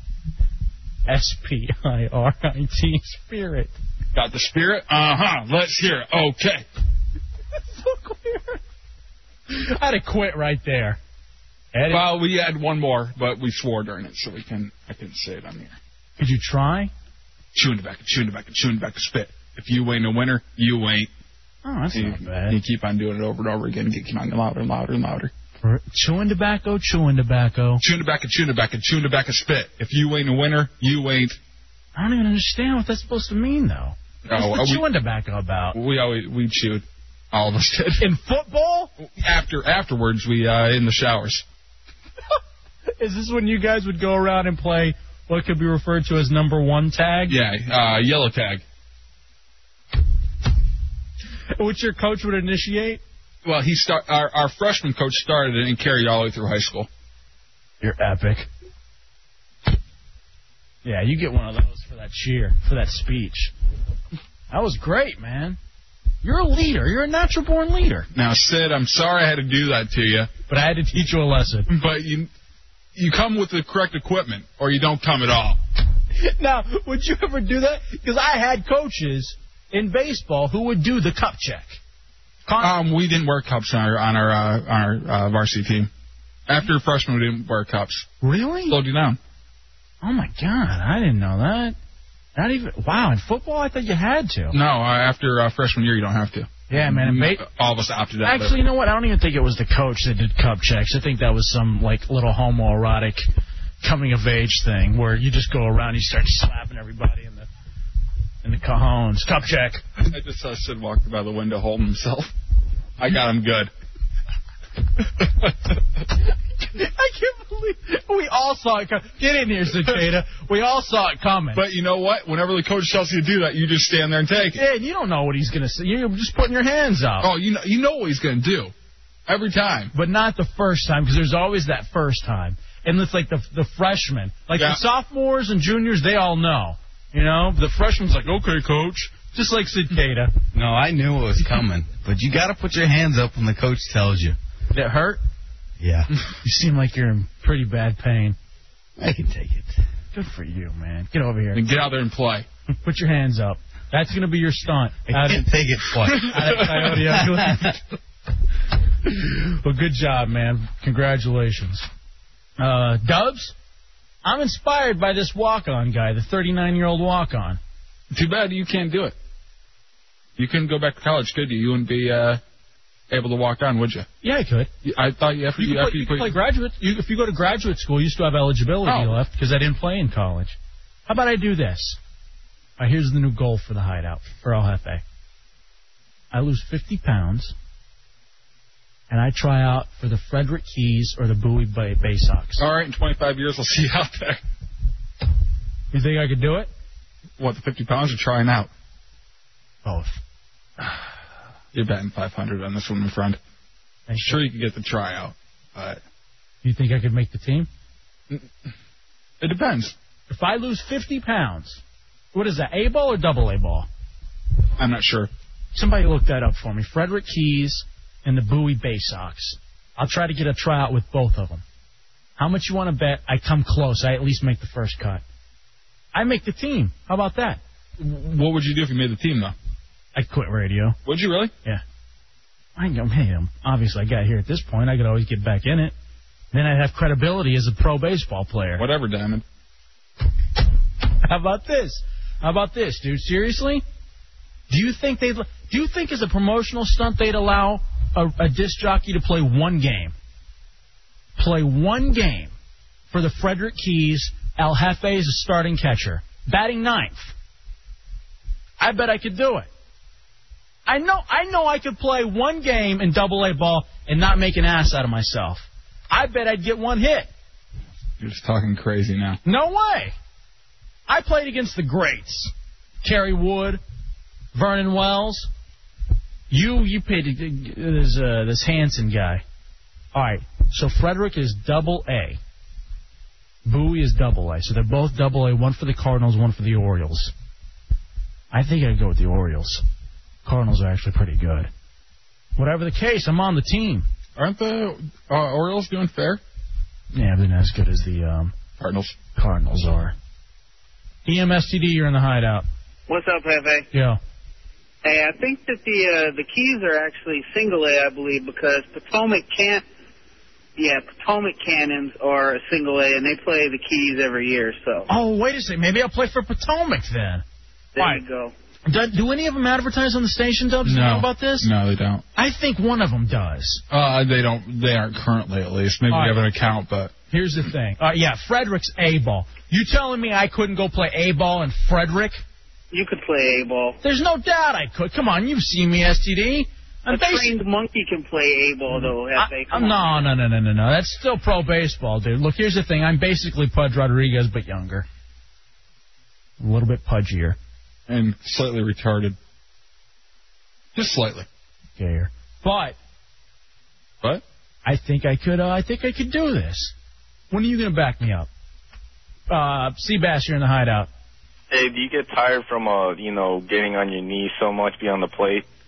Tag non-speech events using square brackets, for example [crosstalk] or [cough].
S P I R I T spirit. Got the spirit? Uh huh. Let's hear it. Okay. I'd have quit right there. Well, we had one more, but we swore during it, so we can I can say it on the air. Could you try? Chewing tobacco, chewing tobacco, chewing tobacco, spit. If you ain't a winner, you ain't. Oh, that's you, not bad. You keep on doing it over and over again. You keep on getting louder and louder and louder. Chewing tobacco, chewing tobacco. Chewing tobacco, chewing tobacco, chewing tobacco, spit. If you ain't a winner, you ain't. I don't even understand what that's supposed to mean, though. What's Oh, the are we- chewing tobacco about? We always we chewed. All of us did. [laughs] In football? After afterwards, we uh in the showers. Is this when you guys would go around and play what could be referred to as number one tag? Yeah, uh, yellow tag. Which your coach would initiate? Well, he start our our freshman coach started it and carried it all the way through high school. You're epic. Yeah, you get one of those for that cheer, for that speech. That was great, man. You're a leader. You're a natural born leader. [laughs] Now, Sid, I'm sorry I had to do that to you. But I had to teach you a lesson. But you you come with the correct equipment, or you don't come at all. now, would you ever do that? Because I had coaches in baseball who would do the cup check. Um, we didn't wear cups on our on our uh, on our uh, varsity team. After freshman, we didn't wear cups. Really? Slowed you down. Oh my god, I didn't know that. Not even wow. In football, I thought you had to. No, uh, after uh, freshman year, you don't have to. Yeah, man, and We- ba- all of us opted out. of it. Actually, you know what? I don't even think it was the coach that did cup checks. I think that was some like little homoerotic coming of age thing where you just go around and you start slapping everybody in the in the cajones. Cup check. I just saw Sid walk by the window holding himself. I got him good. I can't believe we all saw it. coming. Get in here, Cicada. We all saw it coming. But you know what? Whenever the coach tells you to do that, you just stand there and take it. yeah, and you don't know what he's gonna say. You're just putting your hands up. Oh, you know, you know what he's gonna do every time. but not the first time because there's always that first time. And it's like the the freshmen, like Yeah. the sophomores and juniors, they all know. You know, the freshman's like, okay, coach, just like Cicada. No, I knew it was coming, but you got to put your hands up when the coach tells you. Did it hurt? Yeah, [laughs] You seem like you're in pretty bad pain. I can take it. Good for you, man. Get over here. And get out there and play. [laughs] Put your hands up. That's gonna be your stunt. Out of, Take it twice. [laughs] out of Coyote Ugly. [laughs] well, good job, man. Congratulations. Uh, Dubs, I'm inspired by this walk-on guy, the 39-year-old walk-on. Too bad you can't do it. You couldn't go back to college, could you? You wouldn't be uh, able to walk on, would you? Yeah, I could. You- I thought you after You you, could after play, you you put could play graduate. You, if you go to graduate school, you still have eligibility Oh. left because I didn't play in college. How about I do this? All right, here's the new goal for the hideout for El Jefe. I lose 50 pounds. and I try out for the Frederick Keys or the Bowie Bay Bay Sox. All right, in 25 years, I'll see you out there. You think I could do it? What, the 50 pounds or trying out? Both. You're betting 500 on this one, my friend. sure you could get the tryout, but You think I could make the team? Mm, It depends. If I lose 50 pounds, what is that, A ball or double A ball? I'm not sure. Somebody look that up for me. Frederick Keys and the Bowie Bay Sox. I'll try to get a tryout with both of them. How much you want to bet? I come close. I at least make the first cut. I make the team. How about that? What would you do if you made the team, though? I quit radio. Would you really? Yeah. I go, hey, um, obviously I got here at this point. I could always get back in it. Then I'd have credibility as a pro baseball player. Whatever, Diamond. How about this? How about this, dude? Seriously? Do you think they'd? Do you think as a promotional stunt they'd allow a, a disc jockey to play one game? Play one game for the Frederick Keys. Al Jefe is a starting catcher, batting ninth. I bet I could do it. I know. I know I could play one game in Double A ball and not make an ass out of myself. I bet I'd get one hit. You're just talking crazy now. No way. I played against the greats. Kerry Wood, Vernon Wells. You you paid this uh, this Hanson guy. All right. So Frederick is double A. Bowie is double A. So they're both double A. One for the Cardinals, one for the Orioles. I think I'd go with the Orioles. Cardinals are actually pretty good. Whatever the case, I'm on the team. Aren't the uh, Orioles doing fair? Yeah, they're not as good as the um, Cardinals. Cardinals are. E EMSTD, you're in the hideout. What's up, Hefe? Yeah. Hey, I think that the uh, the keys are actually single A, I believe, because Potomac can't. Yeah, Potomac cannons are a single A, and they play the keys every year. So Oh, wait a second. Maybe I'll play for Potomac then. there Why? you go. Do, do any of them advertise on the station, Dubs? Do you know about this? No, they don't. I think one of them does. Uh, they don't. They aren't currently, at least. Maybe All they have right. an account, but Here's the thing. Uh, yeah, Frederick's A ball. You telling me I couldn't go play A ball in Frederick? You could play A ball. There's no doubt I could. Come on, you've seen me, STD. I'm a trained monkey can play A ball, though. Hefe. Uh, Come on. no, no, no, no, no, no. That's still pro baseball, dude. Look, here's the thing. I'm basically Pudge Rodriguez, but younger. A little bit pudgier. and slightly retarded. Just slightly. Gayer. But. What? I think I could. Uh, I think I could do this. When are you going to back me up? Uh, Seabass, you're in the hideout. Hey, do you get tired from uh, you know, getting on your knees so much beyond the plate?